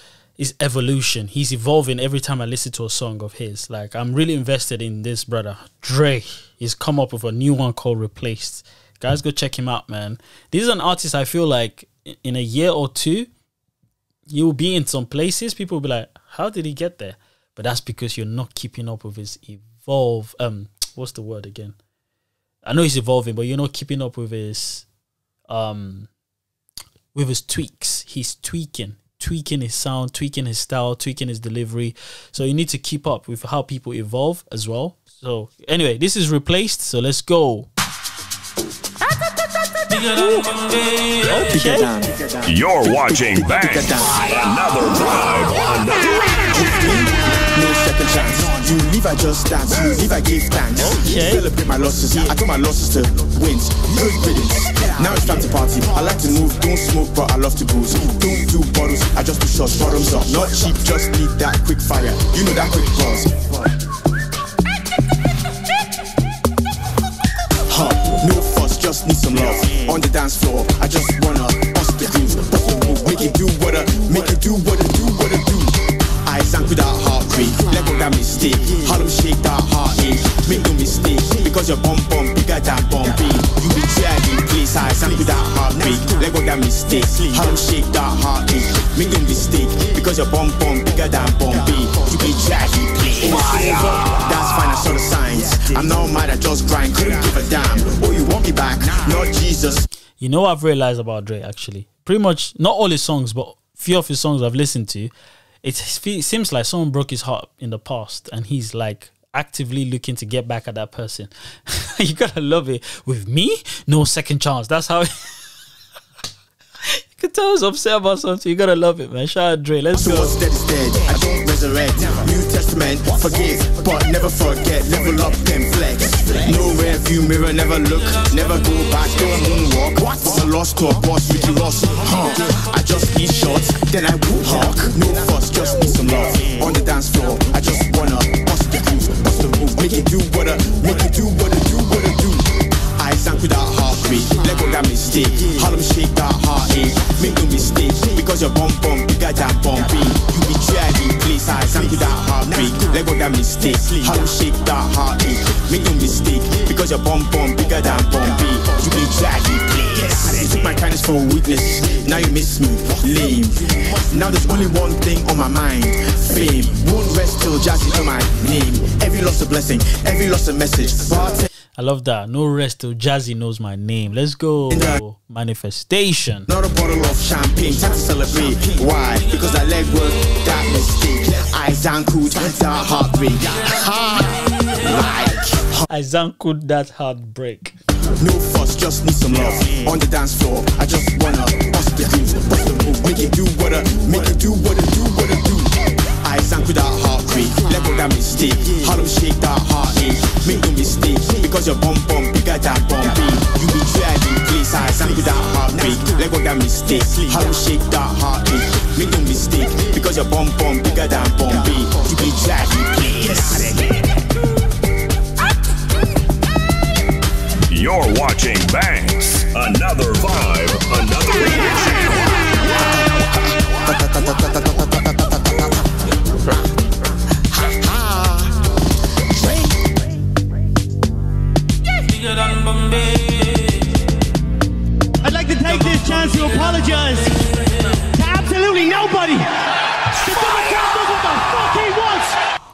his evolution. He's evolving every time I listen to a song of his. Like I'm really invested in this brother. DrAy. He's come up with a new one called Replaced. Guys, go check him out, man. This is an artist I feel like in a year or two, you'll be in some places. People will be like, "How did he get there?" But that's because you're not keeping up with his evolve. Um, what's the word again? I know he's evolving, but you're not keeping up with his um with his tweaks. He's tweaking, tweaking his sound, tweaking his style, tweaking his delivery. So you need to keep up with how people evolve as well. So anyway, this is replaced. So let's go. Okay. You're watching Banks. Another vibe, another reaction. No second chance. You leave, I just dance. You leave, I give thanks. Okay. Celebrate my losses. I took my losses to wins. Good riddance. Now it's time to party. I like to move, don't smoke, but I love to booze. Don't do bottles, I just do shots. Bottoms up. Not cheap, just need that quick fire. You know that quick buzz. Just need some love. On the dance floor, I just wanna bust the grooves, bust the move, make it do what I, make it do what I do, what I do. I sank with that heartbreak, let go that mistake. Harlem shake that heartache, make no mistake, because your bum bum bigger than Bombay. You be dragging place, I sank with that heartbreak, let go that mistake. Harlem shake that heartache, make no mistake, because your bum bum bigger than Bombay. You be dragging place. That's fine, I saw the signs. I'm not mad, I just grind, couldn't give a damn. Oh, you want me back? Not Jesus. You know what I've realized about DrAy actually? Pretty much not all his songs, but few of his songs I've listened to, it seems like someone broke his heart in the past and he's like actively looking to get back at that person. you gotta love it. With me, no second chance. That's how you can tell upset about something. You gotta love it, man. Shout out DrAy. Let's go. what's dead is dead. I don't resurrect. New Testament, forgive, but never forget. Level up, then flex. No rear view mirror, never look, never go back. Don't moonwalk. What? A lost to a boss, Ricky Ross. Huh. I just need shots, then I will hawk. No fuss, just need some love. Because your bum bum bigger than Bombay. You be dragging place, I sank with that heartbreak, let go that mistake. How you shake that heartache, make no mistake. Because your bum bum bigger than Bombay. You be dragging place. You took my kindness for a weakness, now you miss me, lame. Now there's only one thing on my mind, fame. Won't rest till Jazzy know my name. Every loss a blessing, every loss a message. Bartend- I love that. No rest till Jazzy knows my name. Let's go. Manifestation. Not a bottle of champagne, time to celebrate. Why? Because I leg work that mistake. I Zanku'd that heartbreak. Ha! Like, I Zanku'd that heartbreak. no fuss, just need some love. On the dance floor, I just wanna bust the grooves, bust the move, make it do what I, make it do what I do, what I do. I Zanku'd that heartbreak, let go that mistake. Harlem shake that heartache, make no mistake. Because your bum bum bigger than Bombay. You be dragging place, I Zanku'd that heartbreak, let go that mistake. How Harlem shake that heartache, make no mistake. Because your bum bum bigger than Bombay. You be dragging place. You're watching Banks. Another vibe, another reaction. Apologize to absolutely nobody.